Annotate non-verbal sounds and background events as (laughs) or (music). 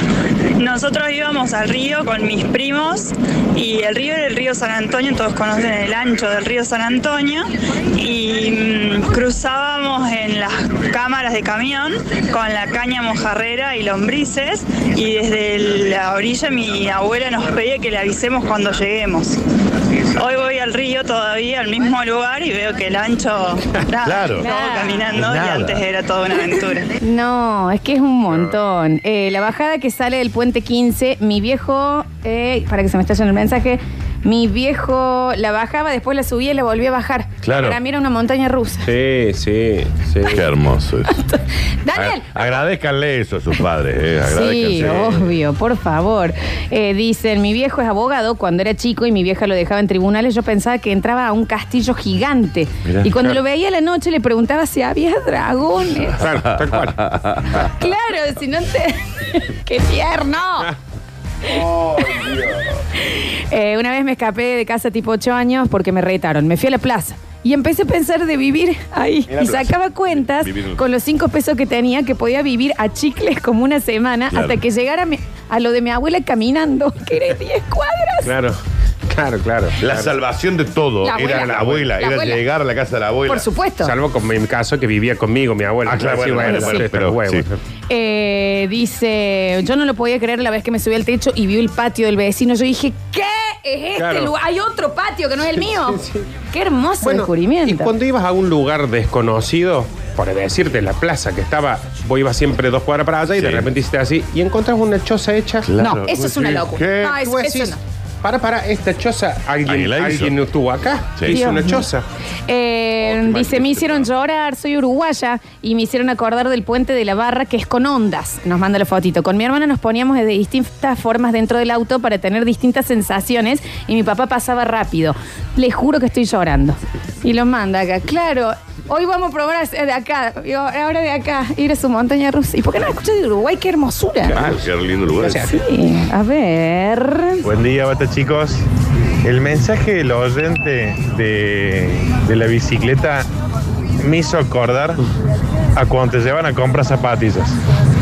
Nosotros íbamos al río con mis primos y el río era el río San Antonio, todos conocen el ancho del río San Antonio y mm, cruzábamos en las cámaras de camión con la caña mojarrera y lombrices y desde la orilla mi abuela nos pedía que le avisemos cuando lleguemos. Hoy voy al río todavía, al mismo lugar y veo que el ancho... nada, Claro. Estamos caminando Nada. y antes era toda una aventura. No, es que es un montón. Eh, la bajada que sale del puente 15, mi viejo, eh, para que se me esté yendo el mensaje, mi viejo la bajaba, después la subía y la volvía a bajar. Claro. Para mí era una montaña rusa. Sí, sí, sí. Qué hermoso (laughs) eso. Daniel. A- agradezcanle eso a sus padres, eh. Sí, Agradezcanle. obvio, por favor. Eh, dicen, mi viejo es abogado, cuando era chico y mi vieja lo dejaba en tribunales, yo pensaba que entraba a un castillo gigante. Mirá. y cuando lo veía a la noche le preguntaba si había (laughs) dragones. Claro, tal cual. Claro, si no te. (laughs) ¡Qué tierno! (laughs) Eh, una vez me escapé de casa tipo 8 años porque me retaron. Me fui a la plaza y empecé a pensar de vivir ahí. En la Y plaza. sacaba cuentas Vivir en- con los 5 pesos que tenía que podía vivir a chicles (laughs) como una semana Claro. hasta que llegara mi- a lo de mi abuela caminando, (laughs) que era 10 cuadras. Claro, claro, claro. La claro. salvación de todo La abuela. era la abuela, La era abuela. llegar a la casa de la abuela. Por supuesto. Salvo con mi caso que vivía conmigo, mi abuela. Ah, claro, Sí, bueno, bueno, sí, bueno, pero pero huevos. sí. Eh, dice, yo no lo podía creer la vez que me subí al techo y vi el patio del vecino. Yo dije, ¿qué es este Claro. lugar? Hay otro patio que no es el mío. sí, sí. Qué hermoso Bueno, descubrimiento. Y cuando ibas a un lugar desconocido, por decirte, la plaza que estaba, vos ibas siempre dos cuadras para allá y Sí. de repente hiciste así y encontrás una choza hecha. Claro. No, eso es una locura. ¿Qué? No, Y eso, vos eso decís, no. Para, para, esta choza, Alguien alguien, la hizo. alguien estuvo acá, Sí. hizo Dios una mío. choza. Eh, Oh, qué mal dice, que me se hicieron está. llorar, soy uruguaya y me hicieron acordar del puente de la barra que es con ondas. Nos manda la fotito. Con mi hermana nos poníamos de distintas formas dentro del auto para tener distintas sensaciones y mi papá pasaba rápido. Les juro que estoy llorando. Y lo manda acá. Claro, hoy vamos a probar a- de acá, y ahora de acá, ir a su montaña rusa. ¿Y por qué no escuchas de Uruguay? ¡Qué hermosura! Claro, Ah, qué lindo lugar. Sí, a ver. Buen día, bata chicos. El mensaje del oyente de, de la bicicleta me hizo acordar a cuando te llevan a comprar zapatillas.